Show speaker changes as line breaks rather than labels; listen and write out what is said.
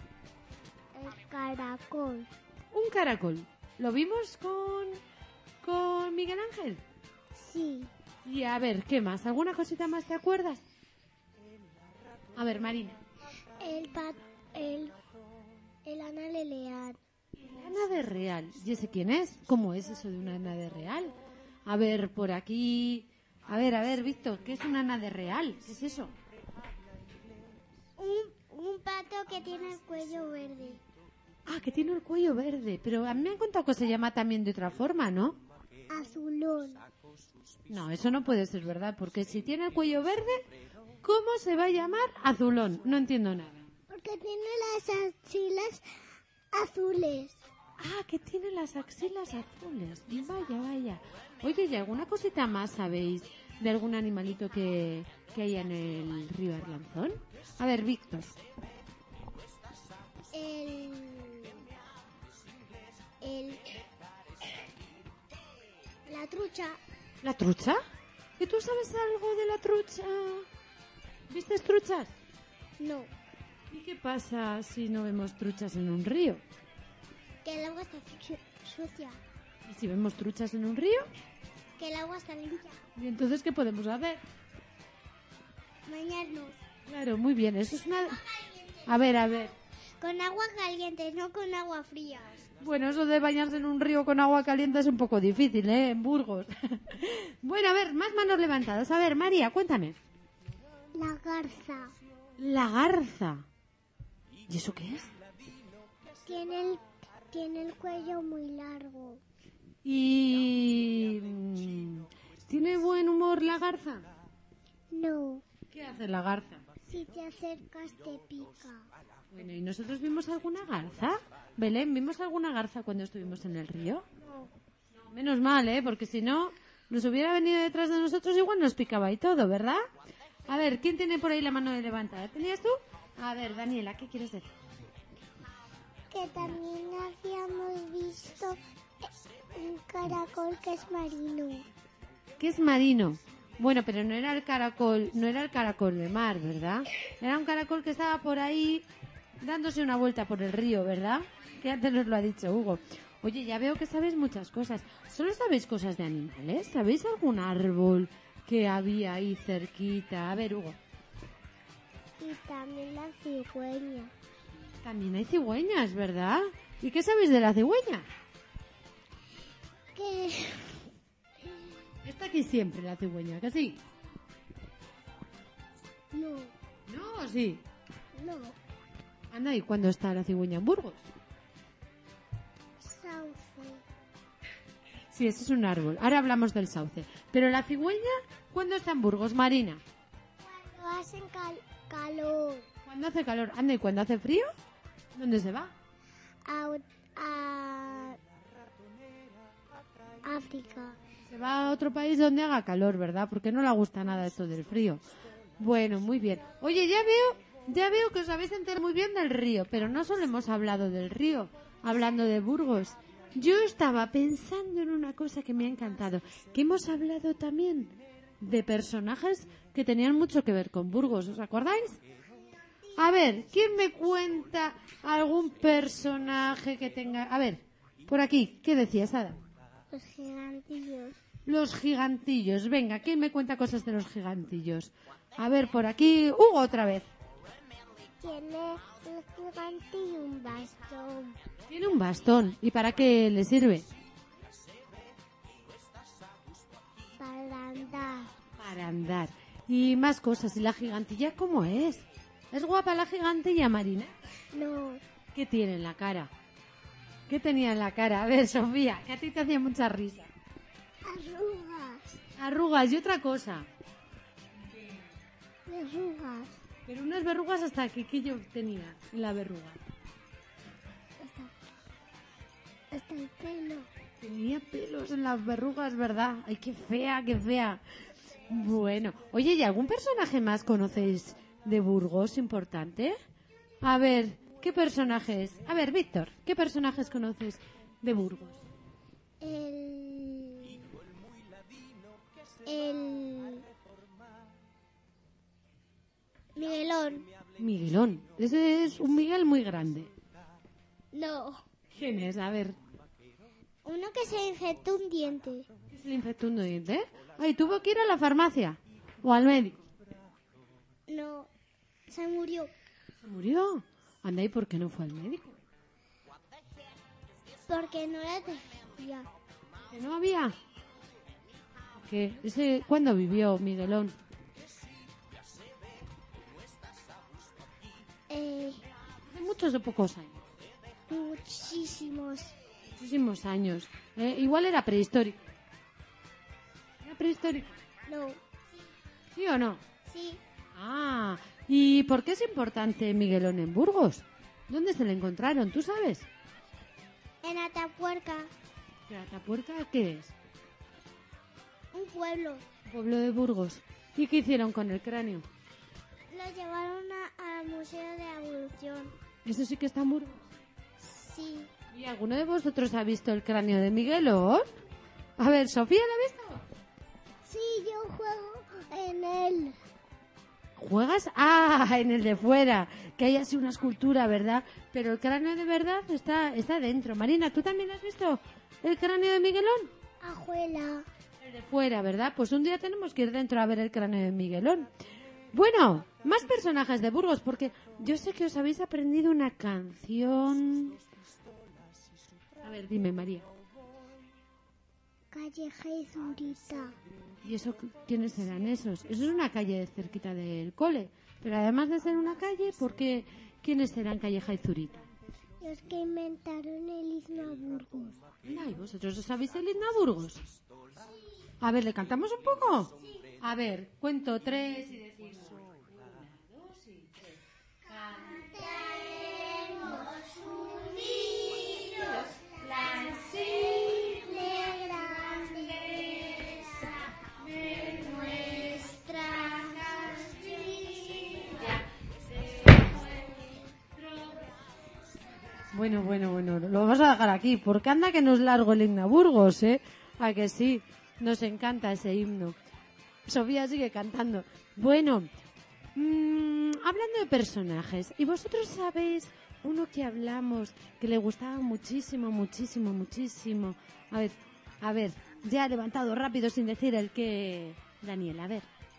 El caracol.
Un caracol. ¿Lo vimos con, con Miguel Ángel?
Sí.
Y a ver, ¿qué más? ¿Alguna cosita más te acuerdas? A ver, Marina.
El pat, el, el anal
Ana de Real. ¿Y ese quién es? ¿Cómo es eso de una Ana de Real? A ver, por aquí. A ver, a ver, Víctor, ¿qué es una nade real? ¿Qué es eso?
Un, un pato que tiene el cuello verde.
Ah, que tiene el cuello verde. Pero a mí me han contado que se llama también de otra forma, ¿no?
Azulón.
No, eso no puede ser verdad, porque si tiene el cuello verde, ¿cómo se va a llamar azulón? No entiendo nada.
Porque tiene las axilas azules.
Ah, que tiene las axilas azules. Y Vaya, vaya. Oye, ¿y alguna cosita más sabéis de algún animalito que, que haya en el río Arlanzón? A ver, Víctor.
El. El. La trucha.
¿La trucha? ¿Que tú sabes algo de la trucha? ¿Vistes truchas?
No.
¿Y qué pasa si no vemos truchas en un río?
Que el agua está su- sucia.
¿Y si vemos truchas en un río?
Que el agua está limpia.
¿Y entonces qué podemos hacer?
Bañarnos.
Claro, muy bien, eso es una... A ver, a ver.
Con agua caliente, no con agua fría.
Bueno, eso de bañarse en un río con agua caliente es un poco difícil, ¿eh? En Burgos. bueno, a ver, más manos levantadas. A ver, María, cuéntame.
La garza.
La garza. ¿Y eso qué es?
Tiene el, tiene el cuello muy largo.
Y... mm, ¿Tiene buen humor la garza?
No.
¿Qué hace la garza?
Si te acercas te pica.
Bueno, ¿y nosotros vimos alguna garza? Belén, ¿vimos alguna garza cuando estuvimos en el río? No, Menos mal, ¿eh? Porque si no, nos hubiera venido detrás de nosotros, igual nos picaba y todo, ¿verdad? A ver, ¿quién tiene por ahí la mano de levantada? ¿Tenías tú? A ver, Daniela, ¿qué quieres decir?
Que también habíamos visto eh, un caracol que es marino.
Que es marino. Bueno, pero no era el caracol, no era el caracol de mar, ¿verdad? Era un caracol que estaba por ahí dándose una vuelta por el río, ¿verdad? Que antes nos lo ha dicho Hugo. Oye, ya veo que sabéis muchas cosas. ¿Solo sabéis cosas de animales? ¿Sabéis algún árbol que había ahí cerquita? A ver, Hugo.
Y también la cigüeña.
También hay cigüeñas, ¿verdad? ¿Y qué sabéis de la cigüeña?
Que
Está aquí siempre la cigüeña, ¿que sí?
no,
No, sí.
no.
Anda, ¿y cuándo está la cigüeña en Burgos?
Sauce.
Sí, ese es un árbol. Ahora hablamos del sauce. Pero la cigüeña, ¿cuándo está en Burgos, Marina?
Cuando hacen cal- calor
Cuando hace calor. Anda, ¿y cuando hace frío? ¿Dónde se va?
a, a África.
Se va a otro país donde haga calor, ¿verdad? Porque no le gusta nada esto del frío. Bueno, muy bien. Oye, ya veo, ya veo que os habéis enterado muy bien del río, pero no solo hemos hablado del río, hablando de Burgos. Yo estaba pensando en una cosa que me ha encantado, que hemos hablado también de personajes que tenían mucho que ver con Burgos, ¿os acordáis? A ver, ¿quién me cuenta algún personaje que tenga... A ver, por aquí, ¿qué decías, Ada?
Los gigantillos.
Los gigantillos. Venga, ¿quién me cuenta cosas de los gigantillos? A ver, por aquí, Hugo otra vez.
Tiene un gigante y un bastón.
Tiene un bastón. ¿Y para qué le sirve?
Para andar.
Para andar. Y más cosas. ¿Y la gigantilla cómo es? ¿Es guapa la gigantilla marina?
No,
¿Qué tiene en la cara? ¿Qué tenía en la cara? A ver, Sofía, que a ti te hacía mucha risa.
arrugas.
Arrugas y otra cosa.
Verrugas.
Pero unas verrugas hasta aquí que yo tenía en la verruga.
Hasta, hasta el pelo.
Tenía pelos en las verrugas, ¿verdad? Ay, qué fea, qué fea. Bueno, oye, ¿y algún personaje más conocéis de Burgos importante? A ver, ¿qué personajes? A ver, Víctor, ¿qué personajes conoces de Burgos?
El. El. Miguelón.
Miguelón. Ese es un Miguel muy grande.
No.
¿Quién es? A ver,
Uno que se infectó un diente.
¿qué se le infectó un diente? ¿eh? Ay, tuvo que ir a la farmacia o al médico.
No. Se murió.
Se murió. Anda, ¿y por qué no fue al médico?
Porque no la tenía.
¿Que no había? que ese, ¿cuándo vivió Miguelón?
Eh,
¿Hace muchos o pocos años?
muchísimos.
Muchísimos años. Eh, igual era prehistórico. ¿Era prehistórico?
No,
¿Sí o no?
sí.
Ah, ¿y por qué es importante Miguelón en Burgos? ¿Dónde se le encontraron? ¿Tú sabes?
En Atapuerca,
¿La Atapuerca qué es?
un pueblo,
Pueblo de Burgos. ¿Y qué hicieron con el cráneo?
lo llevaron a- al Museo de la Evolución.
Eso sí que está en Burgos.
Sí,
¿Y alguno de vosotros ha visto el cráneo de Miguelón? A ver, ¿Sofía la ha visto?
sí, yo juego en él.
¿Juegas? Ah, en el de fuera, que hay así una escultura, ¿verdad? Pero el cráneo de verdad está, está dentro. Marina, ¿tú también has visto el cráneo de Miguelón?
Abuela,
El de fuera, ¿verdad? Pues un día tenemos que ir dentro a ver el cráneo de Miguelón. Bueno, más personajes de Burgos, porque yo sé que os habéis aprendido una canción. A ver, dime, María.
calleja y zurita.
¿Y eso qué- quiénes eran esos? Eso es una calle cerquita del cole. Pero además de ser una calle, ¿por qué? ¿Quiénes eran Calleja y Zurita?
Los que inventaron el Istmo a Burgos.
Anda, ¿y vosotros os sabéis el himno a Burgos? A ver, ¿le cantamos un poco? A ver, cuento tres y decimos... Una, dos y tres. Bueno, bueno, bueno, lo vamos a dejar aquí, porque anda que nos largo el himno a Burgos, ¿eh? A que sí, nos encanta ese himno. Sofía sigue cantando. Bueno, mm, hablando de personajes, ¿y vosotros sabéis uno que hablamos que le gustaba muchísimo, muchísimo, muchísimo? A ver, a ver, ya he levantado rápido sin decir el que... Daniel, a ver.